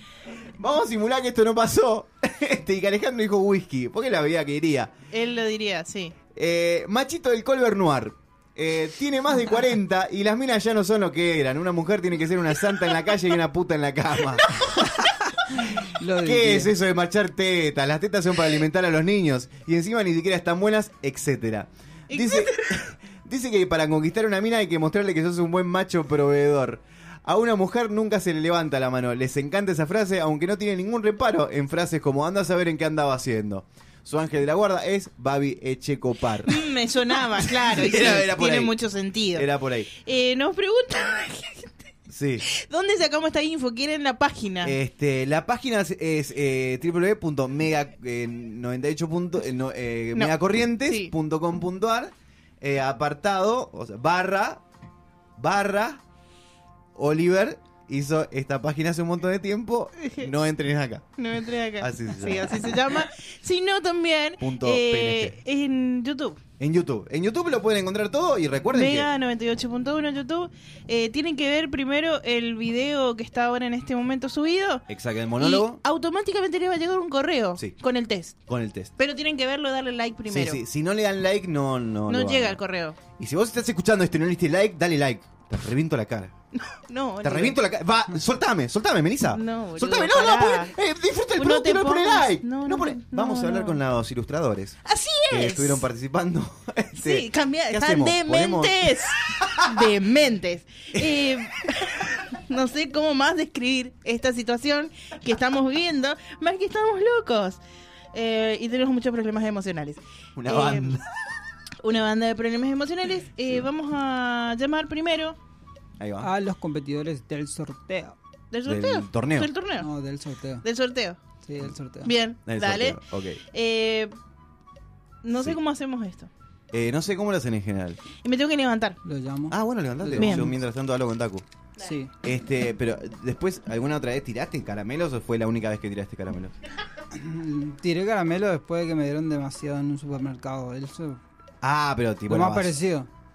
Vamos a simular que esto no pasó. Este, y que Alejandro dijo whisky. Porque la veía que iría. Él lo diría, sí. Eh, machito del Colbert Noir. Eh, tiene más de 40 y las minas ya no son lo que eran. Una mujer tiene que ser una santa en la calle y una puta en la cama. Lo ¿Qué diría. es eso de marchar tetas? Las tetas son para alimentar a los niños y encima ni siquiera están buenas, etcétera. Dice, dice que para conquistar a una mina hay que mostrarle que sos un buen macho proveedor. A una mujer nunca se le levanta la mano. Les encanta esa frase, aunque no tiene ningún reparo en frases como anda a saber en qué andaba haciendo. Su ángel de la guarda es Babi Echecopar. Mm, Me sonaba, claro. y sí, Era- era por tiene ahí. mucho sentido. Era por ahí. Eh, nos preguntan Sí. dónde sacamos esta info. ¿Quieren la página? Este, la página es, es, eh, www.mega eh, 98 punto- eh, eh, eh, apartado, o sea, barra, barra, Oliver hizo esta página hace un montón de tiempo, no entren acá. No entré acá. Así se Sí, llama. así se llama. Sino también Punto eh, en YouTube. En YouTube. En YouTube lo pueden encontrar todo y recuerden Mega 98.1 en YouTube. Eh, tienen que ver primero el video que está ahora en este momento subido. que... Exacto, el monólogo Y automáticamente les va a llegar un correo Sí. con el test. con el test. Pero tienen que verlo y darle like primero. Sí, sí, si no le dan like no no No llega el correo. Y si vos estás escuchando esto y no le diste like, dale like. Te reviento la cara. No, Te reviento la cara. Va, soltame, soltame, Melissa. No, boludo, Soltame, no, no, pará. porque, eh, disfruta el producto te y no pone pongas- like. no, No no, pone- no, Vamos a hablar no. con los ilustradores Así que es. estuvieron participando. Este, Sí, cambia, ¿qué están hacemos? Ponemos- dementes. dementes. Eh, no sé cómo más describir esta situación que estamos viviendo, más que estamos locos. Eh, y tenemos muchos problemas emocionales. Una Eh, banda. Una banda de problemas emocionales. Eh, Vamos a llamar primero Ahí va. A los competidores del sorteo. del sorteo. Del torneo. Del torneo. No, del sorteo. Del sorteo. Sí, el sorteo. Bien, El dale. sorteo, ok. Eh, no sé cómo hacemos esto. Eh, no sé cómo lo hacen en general. Y me tengo que levantar. Lo llamo. Ah, bueno, levantate. Bien. Yo mientras tanto hablo con Taku. Sí. Este, pero después, ¿alguna otra vez tiraste caramelos o fue la única vez que tiraste caramelos? Tiré caramelo después de que me dieron demasiado en un supermercado. Eso, Ah, pero tipo. lo más parecido.